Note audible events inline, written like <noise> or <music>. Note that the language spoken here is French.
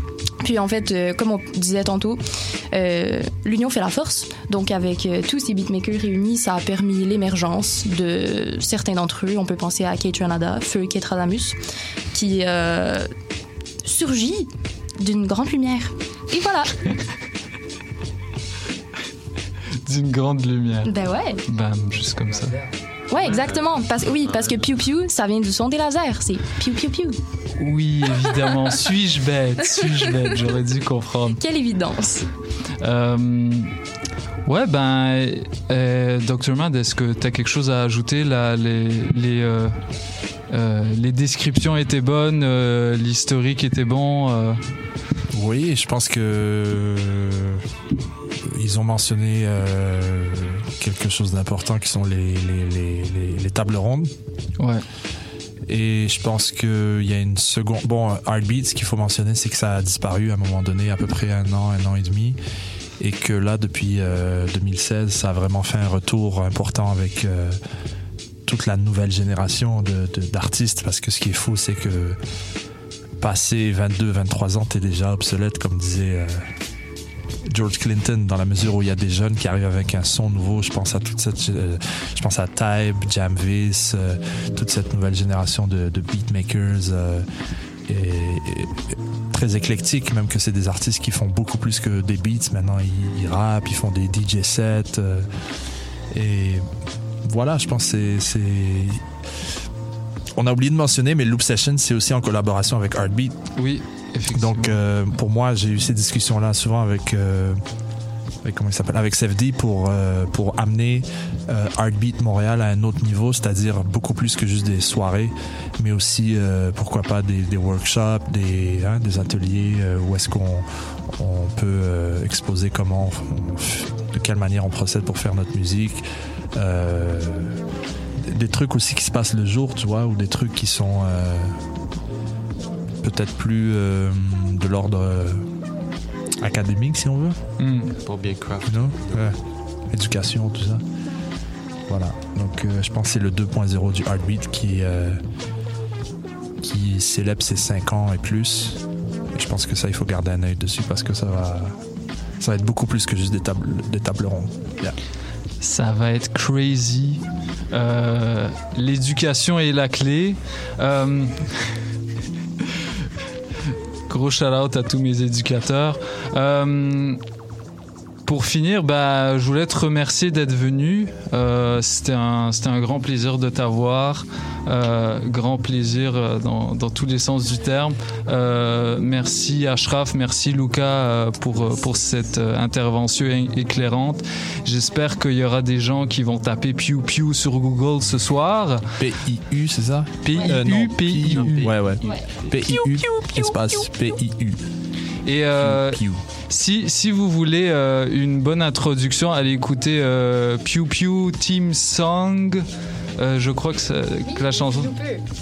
Puis en fait, euh, comme on disait tantôt, euh, l'union fait la force. Donc avec euh, tous ces beatmakers réunis, ça a permis l'émergence de certains d'entre eux. On peut penser à Kate Ranada, Feu Ketradamus, qui surgit d'une grande lumière. Et voilà. <laughs> D'une grande lumière. ben ouais. Bam, juste comme ça. Ouais, exactement. Parce, oui, parce que Pew Pew, ça vient du son des lasers. C'est Pew Pew Pew. Oui, évidemment. <laughs> Suis-je bête? Suis-je bête? J'aurais dû comprendre. Quelle évidence. Euh, ouais, ben, euh, Dr. Mad, est-ce que tu as quelque chose à ajouter? Là, les, les, euh, euh, les descriptions étaient bonnes, euh, l'historique était bon. euh, Oui, je pense que ils ont mentionné euh, quelque chose d'important qui sont les, les, les, les- les tables rondes. Ouais. Et je pense qu'il y a une seconde. Bon, Heartbeat, ce qu'il faut mentionner, c'est que ça a disparu à un moment donné, à peu près un an, un an et demi. Et que là, depuis euh, 2016, ça a vraiment fait un retour important avec euh, toute la nouvelle génération de- de- d'artistes. Parce que ce qui est fou, c'est que passé 22, 23 ans, t'es déjà obsolète, comme disait euh, George Clinton, dans la mesure où il y a des jeunes qui arrivent avec un son nouveau. Je pense à toute cette, euh, je pense à Tybe, Jamvis, euh, toute cette nouvelle génération de, beatmakers. euh, très éclectique, même que c'est des artistes qui font beaucoup plus que des beats. Maintenant, ils, ils rappent, ils font des DJ sets. et voilà, je pense que c'est. On a oublié de mentionner, mais Loop Session, c'est aussi en collaboration avec Heartbeat. Oui, effectivement. Donc, euh, pour moi, j'ai eu ces discussions-là souvent avec, euh, avec comment il s'appelle, avec CFD pour euh, pour amener euh, Heartbeat Montréal à un autre niveau, c'est-à-dire beaucoup plus que juste des soirées, mais aussi euh, pourquoi pas des, des workshops, des hein, des ateliers où est-ce qu'on on peut exposer comment, on de quelle manière on procède pour faire notre musique. Euh, des trucs aussi qui se passent le jour, tu vois, ou des trucs qui sont euh, peut-être plus euh, de l'ordre euh, académique, si on veut. Hmm. Pour bien craft. Non Ouais. Éducation, tout ça. Voilà. Donc, euh, je pense que c'est le 2.0 du Heartbeat qui, euh, qui célèbre ses 5 ans et plus. Et je pense que ça, il faut garder un œil dessus parce que ça va, ça va être beaucoup plus que juste des tables, des tables rondes. Yeah. Ça va être crazy. Euh, L'éducation est la clé. Euh, <laughs> Gros shout out à tous mes éducateurs. Euh, pour finir, bah, je voulais te remercier d'être venu. Euh, C'était un, c'était un grand plaisir de t'avoir. Euh, grand plaisir euh, dans, dans tous les sens du terme. Euh, merci Ashraf, merci Luca pour, pour cette intervention éclairante. J'espère qu'il y aura des gens qui vont taper Pew Pew sur Google ce soir. P-I-U, c'est ça? P-I-U, non, P-I-U. Ouais, ouais. Ouais. P-I-U, espace P-I-U. Et euh, Pew. si, si vous voulez euh, une bonne introduction, allez écouter euh, Pew Pew Team Song. Euh, je crois que, ça- que la chanson